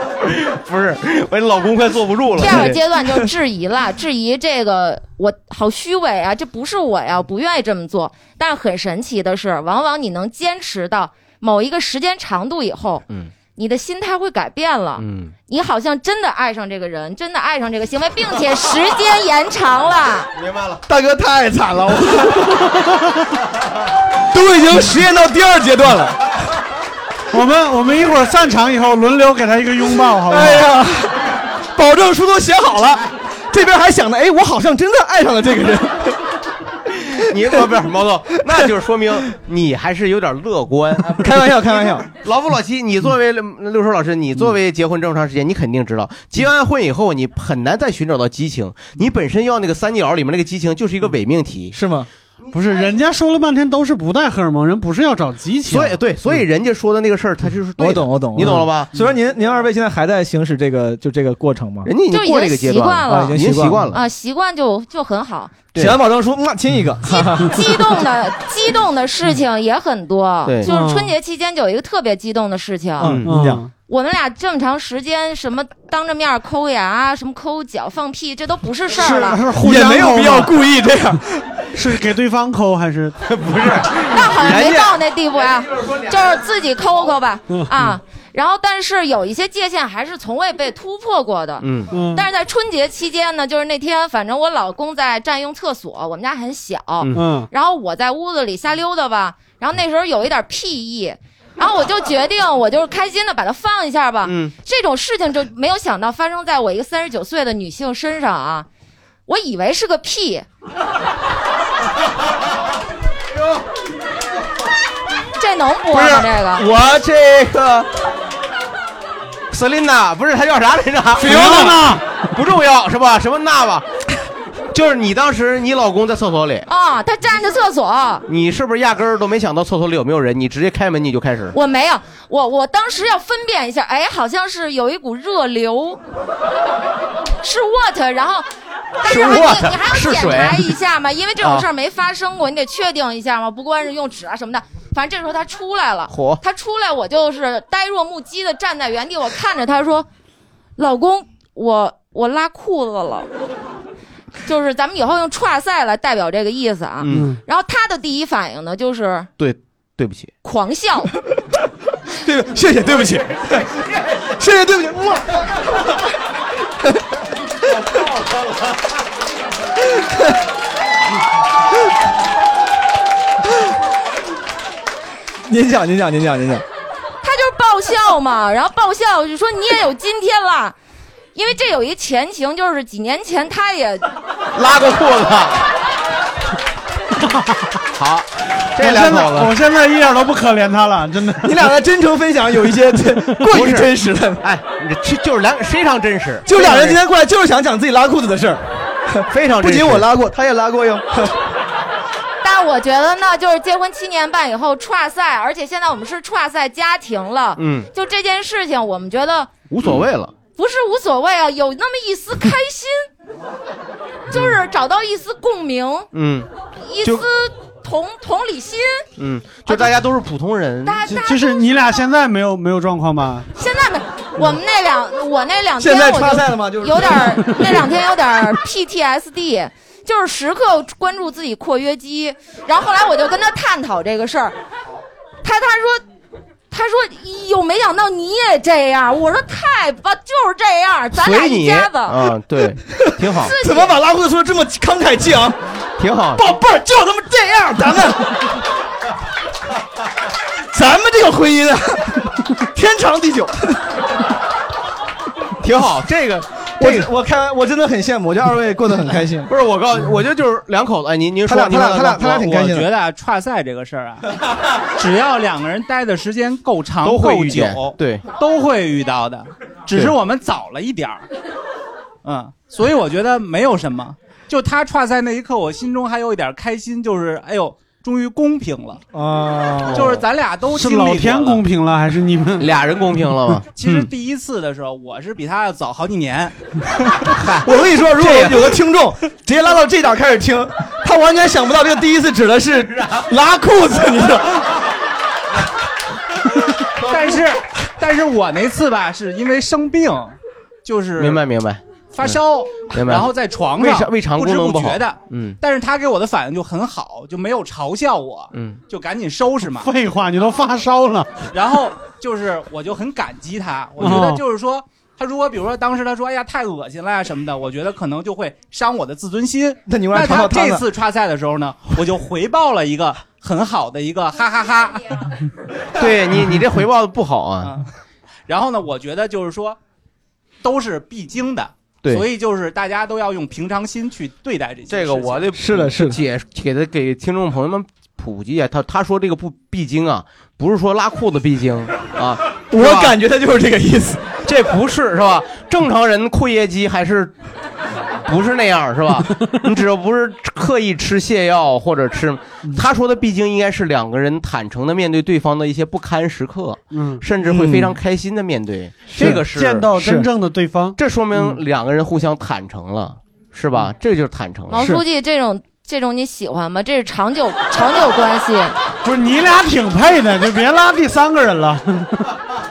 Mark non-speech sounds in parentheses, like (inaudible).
不是，我老公快坐不住了。第二个阶段就是质疑了，质疑这个我好虚伪啊，这不是我呀，不愿意这么做。但是很神奇的是，往往你能坚持到某一个时间长度以后，嗯你的心态会改变了。嗯，你好像真的爱上这个人，真的爱上这个行为，并且时间延长了。明白了，大哥太惨 (laughs) 了，我都已经实验到第二阶段了。我们我们一会儿散场以后轮流给他一个拥抱，好不好？哎呀，保证书都写好了，这边还想着，哎，我好像真的爱上了这个人。你不不是毛总，那就是说明你还是有点乐观。开玩笑，开玩笑。 (laughs) 老夫老妻，你作为六叔老师，你作为结婚这么长时间，你肯定知道，结完婚以后，你很难再寻找到激情。你本身要那个三角里面那个激情，就是一个伪命题，是吗？不是，人家说了半天都是不带荷尔蒙，人不是要找激情。嗯所以对，所以人家说的那个事儿，他就是对的我懂，我懂，你懂了吧？所以说您您二位现在还在行使这个就这个过程吗？人家已就经已过这个经阶习段惯啊了，已经习惯了啊，习惯就就很好。写完保证书，嗯亲一个。激动的激动的事情也很多，嗯对就是春节期间就有一个特别激动的事情，嗯，你讲。我们俩这么长时间，什么当着面儿抠牙啊，什么抠脚、放屁，这都不是事儿了。也没有必要 (laughs) 故意这样，是给对方抠还是不是？那好像 (laughs) 没到那地步啊，就是自己抠抠吧嗯啊。然后，但是有一些界限还是从未被突破过的。嗯嗯但是在春节期间呢，就是那天，反正我老公在占用厕所，我们家很小，嗯然后我在屋子里瞎溜达吧，然后那时候有一点屁意，然后我就决定，我就是开心的把它放一下吧。嗯这种事情就没有想到发生在我一个三十九岁的女性身上啊，我以为是个屁。这能播不是吗？这个我这个 Selina 不是她叫啥来着 Fiona 不重要是吧？什么娜吧？就是你当时你老公在厕所里，啊、他站着厕所，你是不是压根儿都没想到厕所里有没有人？你直接开门你就开始，我没有，我我当时要分辨一下，哎，好像是有一股热流，是 what，然后。但是是还你 what？你还是要检水查一下 (laughs) 嘛，因为这啊种事儿没发生过，你得确定一下嘛，不管是用纸啊什么的，反正这时候他出来了哦火，他出来我就是呆若木鸡的站在原地，我看着他说：“老公，我我拉裤子了。” (laughs) 就是咱们以后用串赛来代表这个意思啊。嗯然后他的第一反应呢，就是对，对不起，(laughs) 狂笑。对，谢谢，对不起，谢谢，对不起，哇， (laughs) 您讲，您讲，您讲，您讲，他就是爆笑嘛，然后爆笑就说你也有今天啦，因为这有一前情，就是几年前他也拉过裤子。好，这两口我子，现在一点都不可怜他了，真的。你俩的真诚分享有一些过于真实了。哎，你这就是两非常真实，就俩人今天过来就是想讲自己拉裤子的事儿， (laughs) 非常 (laughs) 不真实仅我拉过，他也拉过哟。 (laughs) 但我觉得呢，就是结婚七年半以后串赛，而且现在我们是串赛家庭了，嗯就这件事情，我们觉得无所谓了。不是无所谓啊，有那么一丝开心，就是找到一丝共鸣，嗯一就丝同同理心。 (laughs) 嗯，就大家都是普通人，大就就是你俩现在没有没有状况吧？现在没，我们那两我那两天现在我串赛了吗就是有 (laughs) 点儿那两天有点儿 PTSD，就是时刻关注自己括约肌。然后后来我就跟他探讨这个事儿，他他说他说有没想到你也这样，我说太棒，就是这样，咱俩随一你家子。啊，对，挺好，怎么把拉裤子说这么慷慨激昂？挺好。宝贝儿，就他妈这样，咱们，咱们这个婚姻啊，天长地久，挺好。这个，这我我开，我真的很羡慕，我觉得二位过得很开心。不是我告诉你，我觉得就是两口子，哎，您您他说，俩您他说俩他俩他俩挺开心我的。觉得啊，串赛这个事儿 (laughs) 啊，只要两个人待的时间够长、都会够遇久见，对，都会遇到的，只是我们早了一点儿。嗯，所以我觉得没有什么。就他串赛那一刻，我心中还有一点开心，就是哎呦，终于公平了。啊就是咱俩都是经历过老天公平了，还是你们哦俩人公平了吗？其实第一次的时候，我是比他要早好几年。我跟你说，如果有个听众直接拉到这点儿开始听，他完全想不到这个第一次指的是拉裤子，你知道？嗯但是，但是我那次吧，是因为生病，就是明白明白，发烧，明白然后在床胃肠上胃肠不功知能不不好觉的，嗯但是他给我的反应就很好，就没有嘲笑我，嗯，就赶紧收拾嘛。废话，你都发烧了，然后就是我就很感激他，我觉哦得就是说。他如果比如说当时他说哎呀太恶心了呀什么的，我觉得可能就会伤我的自尊心。那你那尝他到汤这呢次刷赛的时候呢，我就回报了一个很好的一个哈哈哈对你你这回报的不好啊，然后呢，我觉得就是说，都是必经的，对所以就是大家都要用平常心去对待这些这个我得是的是的解给他给听众朋友们普及一下，他他说这个不必经啊，不是说拉裤子必经啊，我是吧感觉他就是这个意思， (laughs) 这不是是吧？正常人括约肌还是不是那样是吧？你只要不是刻意吃泻药或者吃，他说的必经应该是两个人坦诚的面对对方的一些不堪时刻，嗯甚至会非常开心的面对，这个是见到真正的对方，这说明两个人互相坦诚了，是吧？这就是坦诚了毛。书记这种这种你喜欢吗？这是长久长久关系。不是你俩挺配的，就别拉第三个人了。